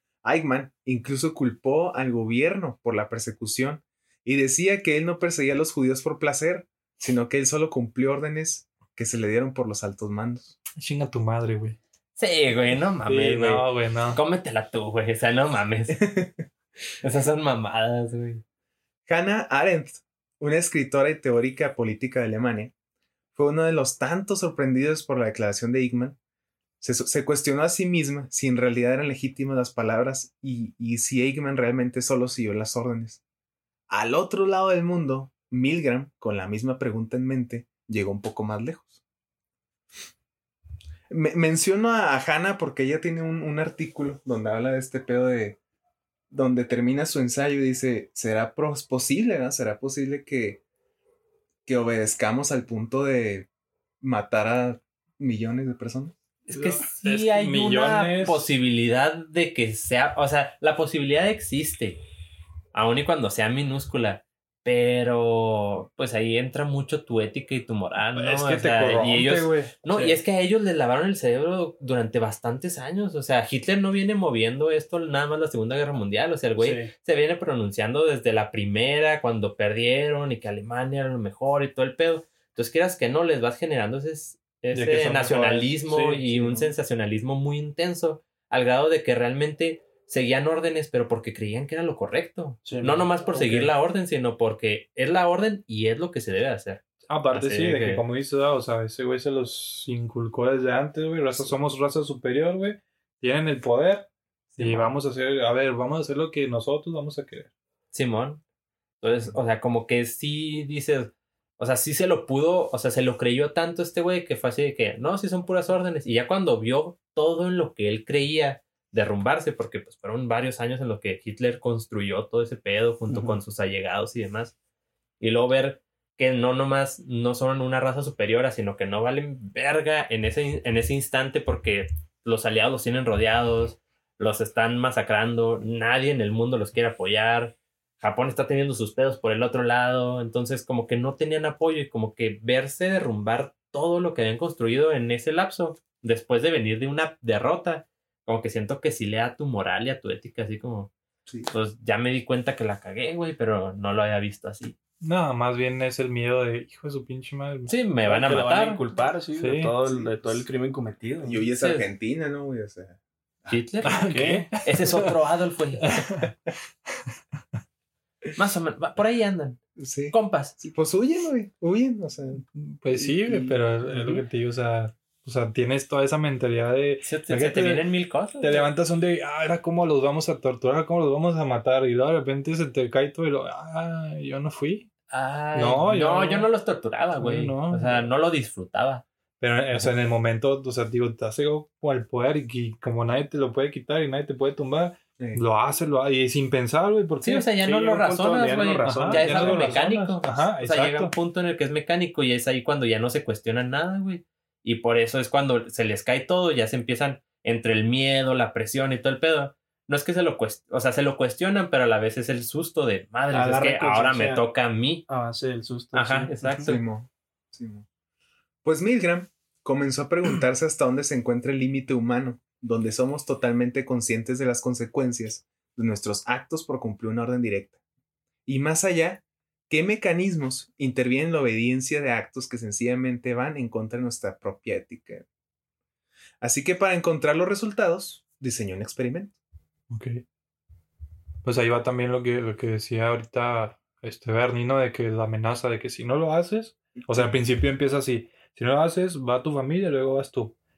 Eichmann incluso culpó al gobierno por la persecución y decía que él no perseguía a los judíos por placer, sino que él solo cumplió órdenes que se le dieron por los altos mandos. Chinga tu madre, güey. Sí, güey, no mames, Sí, güey. no, güey, no. Cómetela tú, güey. O sea, no mames. Esas son mamadas, güey. Hannah Arendt, una escritora y teórica política de Alemania, fue uno de los tantos sorprendidos por la declaración de Eichmann. Se, cuestionó a sí misma si en realidad eran legítimas las palabras y, si Eichmann realmente solo siguió las órdenes. Al otro lado del mundo, Milgram, con la misma pregunta en mente, llegó un poco más lejos. Me- menciono a, a Hannah porque ella tiene un, un artículo donde habla de este pedo de donde termina su ensayo y dice, ¿será posible, ¿verdad? ¿Será posible que, que obedezcamos al punto de matar a millones de personas? Es que sí es hay una posibilidad de que sea, o sea, la posibilidad existe, aun y cuando sea minúscula, pero pues ahí entra mucho tu ética y tu moral, ¿no? es que O te sea, corrompe, y ellos, no, Sí. y es que a ellos les lavaron el cerebro durante bastantes años, o sea, Hitler no viene moviendo esto nada más la Segunda Guerra Mundial, o sea, el güey Sí. se viene pronunciando desde la primera, cuando perdieron y que Alemania era lo mejor y todo el pedo. Entonces, quieras que no, les vas generando ese, ese nacionalismo. Sí, y un ¿no? sensacionalismo muy intenso, al grado de que realmente seguían órdenes, pero porque creían que era lo correcto. Sí, no nomás por seguir la orden, sino porque es la orden y es lo que se debe hacer. Aparte, Así sí, de que, que- como dices, ah, o sea, ese güey se los inculcó desde antes, güey. Raza, somos raza superior, güey. Tienen el poder. y Simón. vamos a hacer, a ver, vamos a hacer lo que nosotros vamos a querer. Simón. Entonces, o sea, como que sí dices, o sea, sí se lo pudo, o sea, se lo creyó tanto este güey que fue así de que, no, sí son puras órdenes. Y ya cuando vio todo en lo que él creía derrumbarse, porque pues fueron varios años en los que Hitler construyó todo ese pedo junto con sus allegados y demás. Y luego ver que no nomás no son una raza superior, sino que no valen verga en ese, en ese instante porque los aliados los tienen rodeados, los están masacrando, nadie en el mundo los quiere apoyar. Japón está teniendo sus pedos por el otro lado, entonces como que no tenían apoyo y como que verse derrumbar todo lo que habían construido en ese lapso, después de venir de una derrota, como que siento que sí le da tu moral y a tu ética, así como, Sí. pues ya me di cuenta que la cagué, güey, pero no lo había visto así. No, más bien es el miedo de, hijo de su pinche madre. Sí, me van a lo Van a matar. inculpar, sí, de, Sí. todo el, de todo el crimen cometido. Y hoy es Sí. Argentina, ¿no? güey? O sea, Hitler. ¿Qué? Ese es otro Adolf, güey. Más o menos, por ahí andan. sí. Compas. Sí, Pues huyen, güey. Huyen, o sea. Pues sí, güey, Y- pero es lo que te digo, o sea, o sea, tienes toda esa mentalidad de, Se, se- se te vienen mil cosas. te levantas un día y, ah, era cómo los vamos a torturar, cómo los vamos a matar, y luego de repente se te cae todo y lo, ah, yo no fui. Ay, No, no, yo- yo, no los torturaba, güey. No, no. O sea, no lo disfrutaba. Pero, o sea, en el momento, o sea, digo, te hace con el poder y, y como nadie te lo puede quitar y nadie te puede tumbar, eh, lo hace, lo hace, y sin pensar, güey, porque Sí, o sea, ya Sí, no lo razonas, ya no güey. razonas. ya es ya no algo razonas. mecánico. Ajá, o sea, llega un punto en el que es mecánico y es ahí cuando ya no se cuestiona nada, güey. Y por eso es cuando se les cae todo, ya se empiezan entre el miedo, la presión y todo el pedo. No es que se lo cuestionan, o sea, se lo cuestionan, pero a la vez es el susto de, madre, es que ahora me toca a mí. A base del susto. Ajá, sí. exacto. Pues Milgram comenzó a preguntarse hasta dónde se encuentra el límite humano, donde somos totalmente conscientes de las consecuencias de nuestros actos por cumplir una orden directa. Y más allá, ¿qué mecanismos intervienen en la obediencia de actos que sencillamente van en contra de nuestra propia ética? Así que para encontrar los resultados, diseñó un experimento. Ok. Pues ahí va también lo que, lo que decía ahorita este Bernie, ¿no? De que la amenaza de que si no lo haces, o sea, al principio empieza así, si no lo haces, va tu familia, luego vas tú.